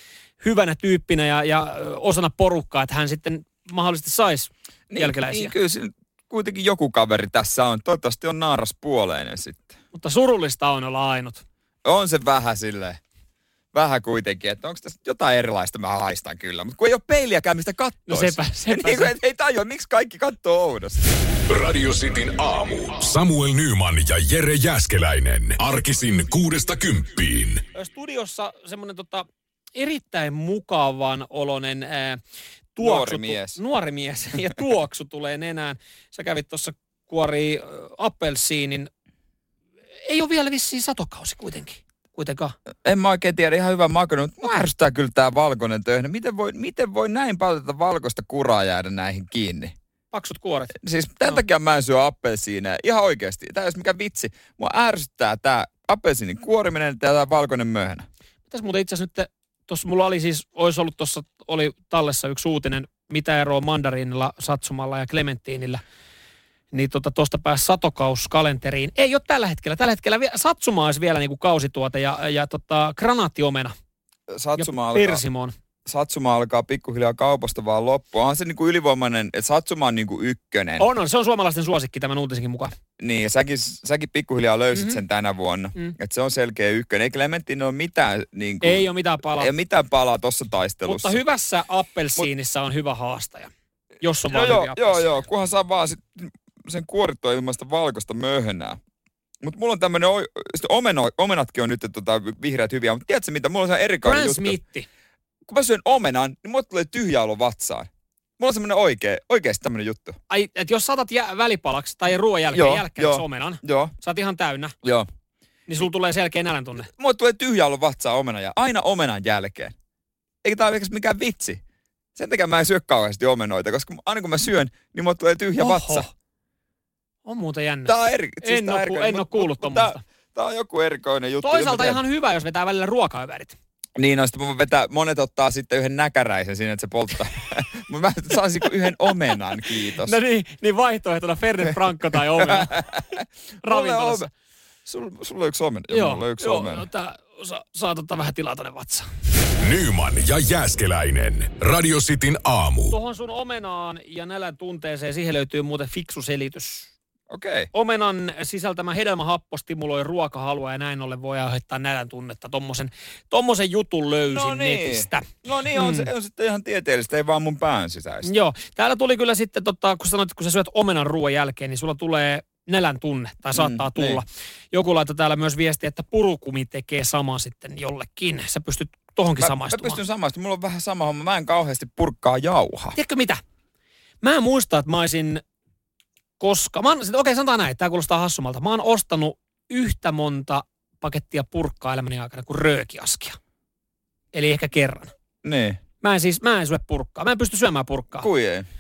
hyvänä tyyppinä ja, ja ö, osana porukkaa, että hän sitten mahdollisesti saisi jälkeläisiä. Niin, kyllä sillä kuitenkin joku kaveri tässä on. Toivottavasti on naaraspuoleinen sitten. Mutta surullista on olla ainut. On se vähän silleen. Vähän kuitenkin, että onko tässä jotain erilaista, mä haistan kyllä. Mutta kun ei ole peiliäkään, mistä katsoisi. No sepä- sepä niin, kun, se. et, ei tajua, miksi kaikki katsoo oudosti. Radio Cityn aamu. Samuel Nyman ja Jere Jäskeläinen. Arkisin kuudesta kymppiin. studiossa semmoinen tota, erittäin mukavan oloinen ää, tuoksu. Nuori tu- mies. Nuori mies. Ja tuoksu tulee nenään. Sä kävit tuossa kuori appelsiinin. Ei ole vielä vissiin satokausi kuitenkin. Kuitenkaan. en mä oikein tiedä, ihan hyvä makuinen, mutta mua ärsyttää kyllä tää valkoinen töihin. Miten voi, miten voi näin paljon tätä valkoista kuraa jäädä näihin kiinni? Paksut kuoret. Siis tämän no. No. takia mä en syö appelsiineja. Ihan oikeasti. Tämä ei ole mikään vitsi. Mua ärsyttää tää appelsiinin kuoriminen ja tää valkoinen möhnä. Mitäs muuten itse asiassa nyt, tuossa mulla oli siis, olisi ollut tuossa, oli tallessa yksi uutinen, mitä eroa mandariinilla, satsumalla ja clementtiinillä. Niin tuosta tota, pääsi satokauskalenteriin. Ei ole tällä hetkellä. Tällä hetkellä vie- satsuma olisi vielä niinku kausituote ja, ja tota, granaattiomena Satsuma ja alkaa, persimoon. satsuma alkaa pikkuhiljaa kaupasta vaan loppu. Onhan se niinku ylivoimainen, että satsuma on niinku ykkönen. On, on. Se on suomalaisten suosikki tämän uutisenkin mukaan. Niin, ja säkin, säkin pikkuhiljaa löysit mm-hmm. Mhm. sen tänä vuonna. Mm. Mm. Et se on selkeä ykkönen. Ei Clementin ole mitään, niinku, Ei ole mitään palaa. ei mitään palaa tuossa taistelussa. Mutta hyvässä appelsiinissa on hyvä haastaja, jos on Joo, vaan joo, hyviä joo, appelsiineja. joo, kunhan saa vaan sit sen kuorittua ilmaista valkoista möhnää. Mutta mulla on tämmönen, oi- sit omeno, omenatkin on nyt tota, vihreät hyviä, mutta tiedätkö mitä, mulla on se erikoinen Brand juttu. Smithi. Kun mä syön omenan, niin mulla tulee tyhjä olo vatsaan. Mulla on semmonen oikee, oikeesti tämmönen juttu. Ai, et jos saatat jä, välipalaksi tai ruoan jälkeen, Joo, jälkeen joo. omenan, Joo, sä oot ihan täynnä, joo. niin sulla tulee selkeä nälän tunne. Mulla tulee tyhjä olo vatsaan omena ja aina omenan jälkeen. Eikä tää ole oikeesti mikään vitsi. Sen takia mä en syö kauheasti omenoita, koska aina kun mä syön, niin mulla tulee tyhjä Oho. vatsa. On muuten jännä. Tää on eri, siis en tää oo on ku- erikoinen, en oo mut- kuullut mut tää- tommosta. Tää on joku erikoinen juttu. Toisaalta Mä tiedän. ihan hyvä, jos vetää välillä ruokaöverit. Niin, no sitten mun vetää, monet ottaa sitten yhden näkäräisen siinä, että se polttaa. Mutta mä saisin kuin yhden omenan, kiitos. No niin, niin vaihtoehtona Fernet Franco tai omena ravintolassa. Sulla, sulla on yksi omena. Joo, joo mulla on yksi joo, omena. no tää saa, saa ottaa vähän tilaa tonne vatsaan. Nyman ja Jäskeläinen. Radio Cityn aamu. Tuohon sun omenaan ja nälän tunteeseen, siihen löytyy muuten fiksu selitys. Okei. Okay. Omenan sisältämä hedelmähappo stimuloi ruokahalua ja näin ollen voi aiheuttaa nälän tunnetta. Tommosen, tommosen jutun löysin No niin. netistä. No niin, on, mm. se, on sitten ihan tieteellistä, ei vaan mun pään sisäistä. Joo, täällä tuli kyllä sitten, tota, kun sanoit, että kun sä syöt omenan ruoan jälkeen, niin sulla tulee nälän tunne, tai Mm, saattaa niin. tulla. Joku laittoi täällä myös viestiä, että purukumi tekee samaa sitten jollekin. Sä pystyt tohonkin Mä, mä samaistumaan. pystyn samaistumaan. Mulla on vähän sama homma. Mä en kauheasti purkkaa jauhaa. Tiedätkö mitä? Mä en muista, että mä olisin koska... Mä oon, okei, sanotaan näin, tämä kuulostaa hassumalta. Mä oon ostanut yhtä monta pakettia purkkaa elämäni aikana kuin röökiaskia. Eli ehkä kerran. Niin. Mä en siis, Ah. mä en syö purkkaa. Mä en pysty syömään purkkaa. Kui ei.